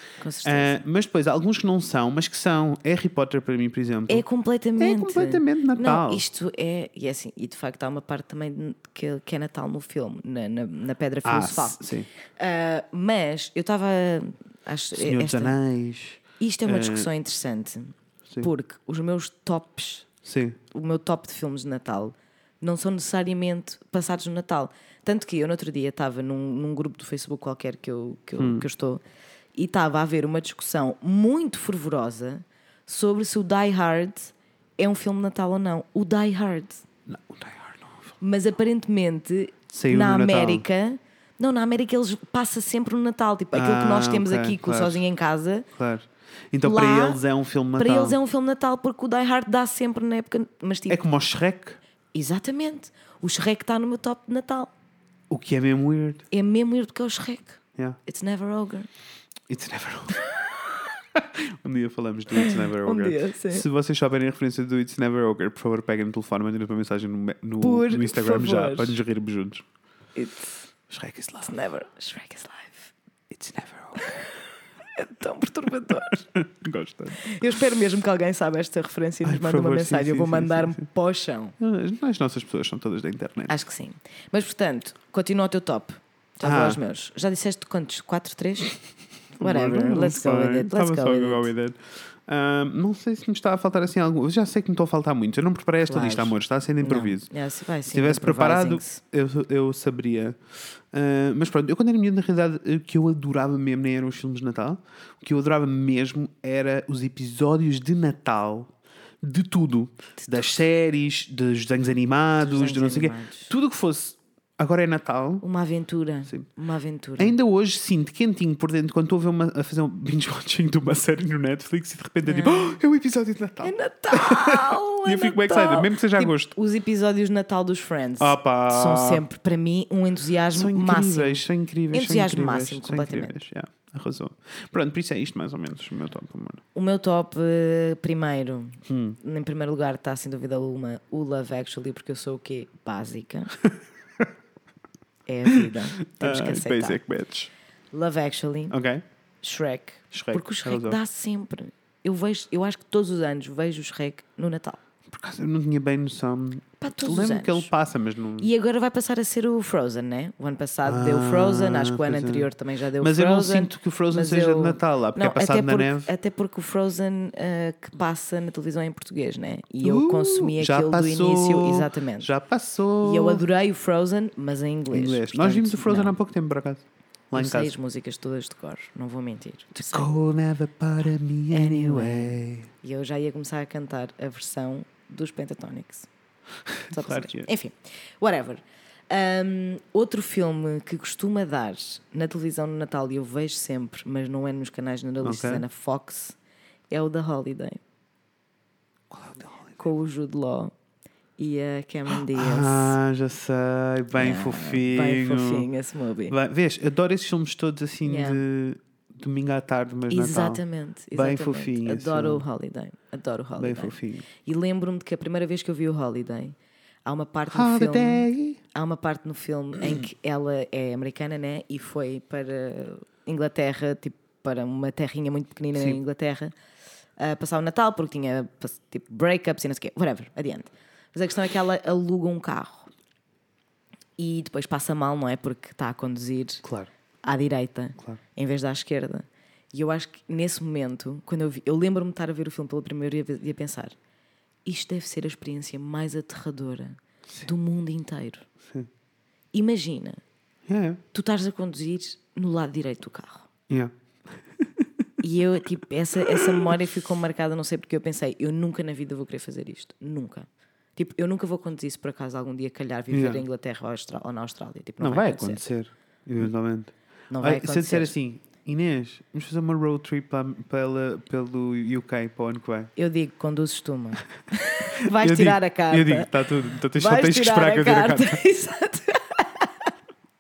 Com certeza. Ah, mas depois há alguns que não são, mas que são. Harry Potter para mim, por exemplo. É completamente. É completamente Natal. Não, isto é. E, é assim, e de facto há uma parte também de- que, que é Natal no filme, na, na, na Pedra Ah, Filosofal. s- sim. Ah, mas eu estava. Acho Senhor dos É esta- Eh, Anéis. isto é uma discussão interessante. Porque os meus tops Sim. o meu top de filmes de Natal não são necessariamente passados no Natal. Tanto que eu, no outro dia, estava num, num grupo do Facebook qualquer que eu, que eu, Hum. que eu estou e estava a haver uma discussão muito fervorosa sobre se o Die Hard é um filme de Natal ou não. O Die Hard. Não, o Die Hard não é um filme. Mas aparentemente, Saiu na no Natal. América. Não, na América eles passa sempre no Natal. Tipo, aquilo que Ah, nós temos ok, aqui com o claro. Sozinho em Casa. Claro. Então Lá, para eles é um filme de Natal. Para eles é um filme de Natal porque o Die Hard dá sempre na época. Mas tipo, É como o Shrek, Exatamente. O Shrek está no meu top de Natal. o que é mesmo weird. É mesmo ir do que é o Shrek. Yeah. It's never over. It's never over. um dia falamos do It's Never Um Over. dia, sim. Se vocês souberem a referência do It's Never Over, por favor, peguem no telefone, mandem-nos uma mensagem no, me- no- Por no Instagram já, favor. para nos rirmos juntos. It's Shrek is love. never. Shrek is live. It's never over. É tão perturbador. Gosto. Eu espero mesmo que alguém saiba esta referência e Ai, nos por mande uma favor, sim, mensagem. Eu sim, vou sim, mandar-me sim, sim. para o chão. As, as nossas pessoas são todas da internet. Acho que sim. Mas portanto, continua o teu top. Já vou Ah. aos meus. Já disseste quantos? 4, 3? Não, Whatever. não Let's go sei. with it. Let's Estava go só a with go it. with it. Ahm, não sei se me está a faltar assim algum. Eu Já sei que me estão a faltar muito. Eu não preparei esta Claro. lista, amor. Está a ser de improviso. Não. Yeah, se vai, Se sim, tivesse preparado, improvising-se. eu, eu saberia. Ah, mas pronto, eu quando era miúdo, na realidade, o que eu adorava mesmo nem eram os filmes de Natal. O que eu adorava mesmo era os episódios de Natal de tudo. das séries, dos desenhos animados, Dos de não desenhos sei o quê. animados. Tudo o que fosse. Agora é Natal. Uma aventura. Uma aventura. Ainda hoje sinto quentinho por dentro quando estou a, ver uma- a fazer um binge-watching de uma série no Netflix e de repente é tipo, "Oh, é um episódio de Natal. É Natal! E é eu fico bem Natal. Tipo, excited, mesmo que seja agosto. Os episódios de Natal dos Friends Ah, pá. são sempre, para mim, um entusiasmo São incríveis, máximo. são incríveis. são Entusiasmo incríveis, máximo, são completamente. incríveis, yeah, arrasou. Pronto, por isso é isto mais ou menos o meu top, amor. O meu top eh, primeiro, Hum. em primeiro lugar, está sem dúvida uma, o Love Actually, porque eu sou o quê? Básica. é a vida. Temos que Ah, aceitar. basic bitch. Love Actually, Ok, Shrek. Shrek, Porque o Shrek arrasou. dá sempre. Eu, vejo, eu acho que todos os anos vejo o Shrek no Natal. Por acaso eu não tinha bem noção. Pá, todos os Lembro anos. que ele passa, mas não. E agora vai passar a ser o Frozen, né? O ano passado deu Ah, Frozen, acho que o ano pois é. anterior também já deu Mas eu Frozen. não sinto que o Frozen mas seja de Natal lá, porque é passado até na porque, neve. Até porque o Frozen ah, que passa na televisão é em português, né? E eu Uh, consumi já aquilo passou, do início, exatamente. Já passou. E eu adorei o Frozen, mas em Em inglês. inglês. Nós portanto, vimos o Frozen não. é há pouco tempo, por acaso. Lá Eu em sei casa. as músicas todas de cor, não vou mentir. Sei. Cold never parted me anyway. E eu já ia começar a cantar a versão dos Pentatonics. Só para Claro saber. que é. Enfim, whatever. Um, outro filme que costuma dar na televisão no Natal e eu vejo sempre, mas não é nos canais generalistas, Ok. é na Fox, é o The Holiday, é com o Jude Law e a Cameron Diaz. Ah, já sei. Bem Yeah, fofinho. Bem fofinho esse movie. Bem, vês, adoro esses filmes todos assim Yeah. de domingo à tarde, mas Natal. Exatamente, exatamente. Bem fofinho esse Adoro filme. o Holiday. Adoro o Bem Holiday. fofinho. E lembro-me de que a primeira vez que eu vi o Holiday, há uma parte no filme. Holiday. há uma parte no filme em que ela é americana, né? E foi para Inglaterra, tipo, para uma terrinha muito pequenina na Sim. Inglaterra, a passar o Natal, porque tinha pass- tipo breakups e não sei o quê, whatever, adiante. Mas a questão é que ela aluga um carro e depois passa mal, não é? Porque está a conduzir Claro. à direita Claro. em vez da à esquerda. E eu acho que nesse momento, quando eu vi, eu lembro-me de estar a ver o filme pela primeira vez e a pensar: isto deve ser a experiência mais aterradora do mundo inteiro. Sim. Imagina, Yeah. tu estás a conduzir no lado direito do carro. Yeah. E eu, tipo, essa, essa memória ficou marcada, não sei porque eu pensei, eu nunca na vida vou querer fazer isto. Nunca. Tipo, eu nunca vou conduzir se por acaso algum dia calhar viver Yeah. na Inglaterra ou, Austra- ou na Austrália. Tipo, Não, não, vai acontecer, eventualmente. Não vai Olha, Se eu disser acontecer. assim, Inês, vamos fazer uma road trip para, pela, pelo UK para o ano que vai. Eu digo, conduzes tu, mano. Vais Eu tirar digo- a carta. Eu digo, está tudo. Então tens, só Vais tens que tirar esperar que eu a tire a carta. carta. Exato.